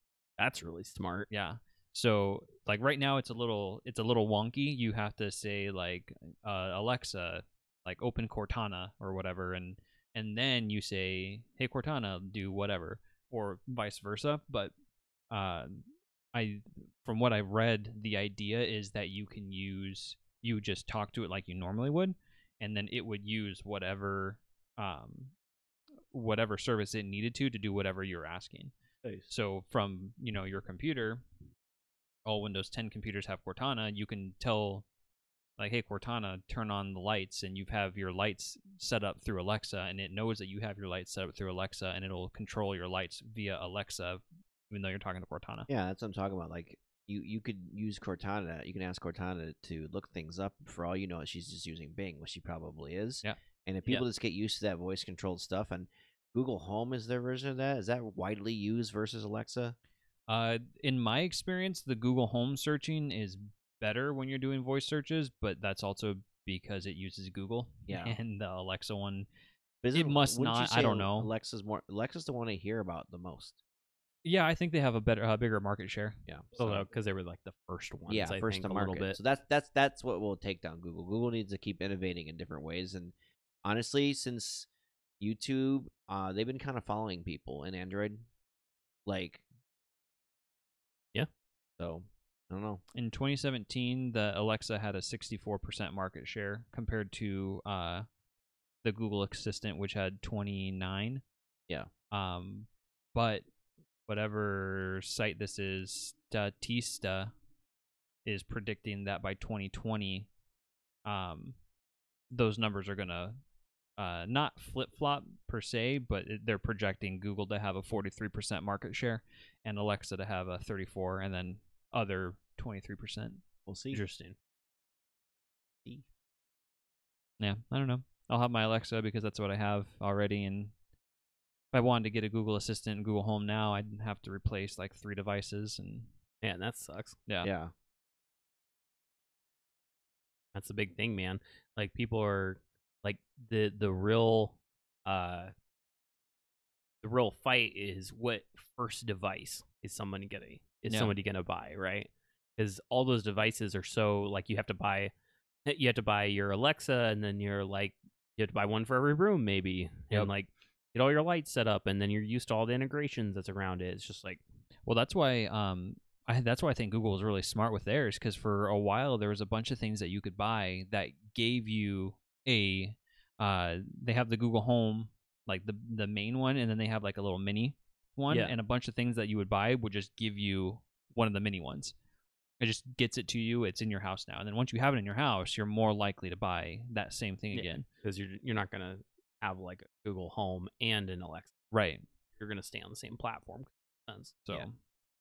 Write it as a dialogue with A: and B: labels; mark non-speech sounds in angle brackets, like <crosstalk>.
A: That's really smart.
B: yeah. So like right now, it's a little it's a little wonky. You have to say like uh, Alexa, like open Cortana or whatever, and and then you say, hey Cortana, do whatever, or vice versa. But uh, I from what I've read, the idea is that you can use you just talk to it like you normally would, and then it would use whatever um, whatever service it needed to to do whatever you're asking. So from you know your computer, all Windows 10 computers have Cortana. You can tell, like, hey Cortana, turn on the lights, and you have your lights set up through Alexa, and it knows that you have your lights set up through Alexa, and it'll control your lights via Alexa, even though you're talking to Cortana.
C: Yeah, that's what I'm talking about. Like you, you could use Cortana. You can ask Cortana to look things up. For all you know, she's just using Bing, which she probably is.
B: Yeah.
C: And if
B: Yeah.
C: people just get used to that voice controlled stuff, and Google Home is their version of that, is that widely used versus Alexa?
B: Uh, in my experience, the Google Home searching is better when you're doing voice searches, but that's also because it uses Google.
C: Yeah.
B: <laughs> And the Alexa one
C: But isn't-
B: must
C: wouldn't you
B: not- I
C: say
B: don't know.
C: Alexa's more. Alexa's the one I hear about the most.
B: Yeah, I think they have a better, uh, bigger market share.
C: Yeah.
A: So because Oh, they were like the first ones.
C: yeah,
A: I
C: first
A: think,
C: to
A: a
C: market.
A: little bit.
C: So that's that's that's what will take down Google. Google needs to keep innovating in different ways. And honestly, since YouTube, uh, they've been kind of following people in Android, like,
A: Yeah.
C: So I don't know.
B: In 2017, the Alexa had a 64% market share compared to uh, the Google Assistant, which had 29.
C: Yeah.
B: Um, but whatever site this is, Statista is predicting that by 2020, um, those numbers are gonna uh, not flip flop per se, but it- they're projecting Google to have a 43% market share and Alexa to have a 34, and then other 23%.
C: We'll see.
A: Interesting.
B: Yeah, I don't know. I'll have my Alexa because that's what I have already. And if I wanted to get a Google Assistant and Google Home now, I'd have to replace like three devices. And
A: Man, that sucks.
B: yeah,
C: Yeah.
A: That's the big thing, man. Like people are like the the real uh the real fight is what first device is someone getting is
B: Yeah.
A: somebody gonna buy, right? Because all those devices are so like you have to buy eh, you have to buy your Alexa and then you're like you have to buy one for every room maybe.
B: Yep.
A: And like get all your lights set up and then you're used to all the integrations that's around it. It's just like
B: Well, that's why um, I that's why I think Google was really smart with theirs because for a while there was a bunch of things that you could buy that gave you a uh, they have the Google Home like the the main one, and then they have like a little mini one,
A: Yeah.
B: and a bunch of things that you would buy would just give you one of the mini ones. It just gets it to you. It's in your house now, and then once you have it in your house, you're more likely to buy that same thing
A: Yeah.
B: again.
A: because you're you're not gonna have like a Google Home and an Alexa.
B: Right.
A: You're gonna stay on the same platform. Sense.
B: So,
A: Yeah.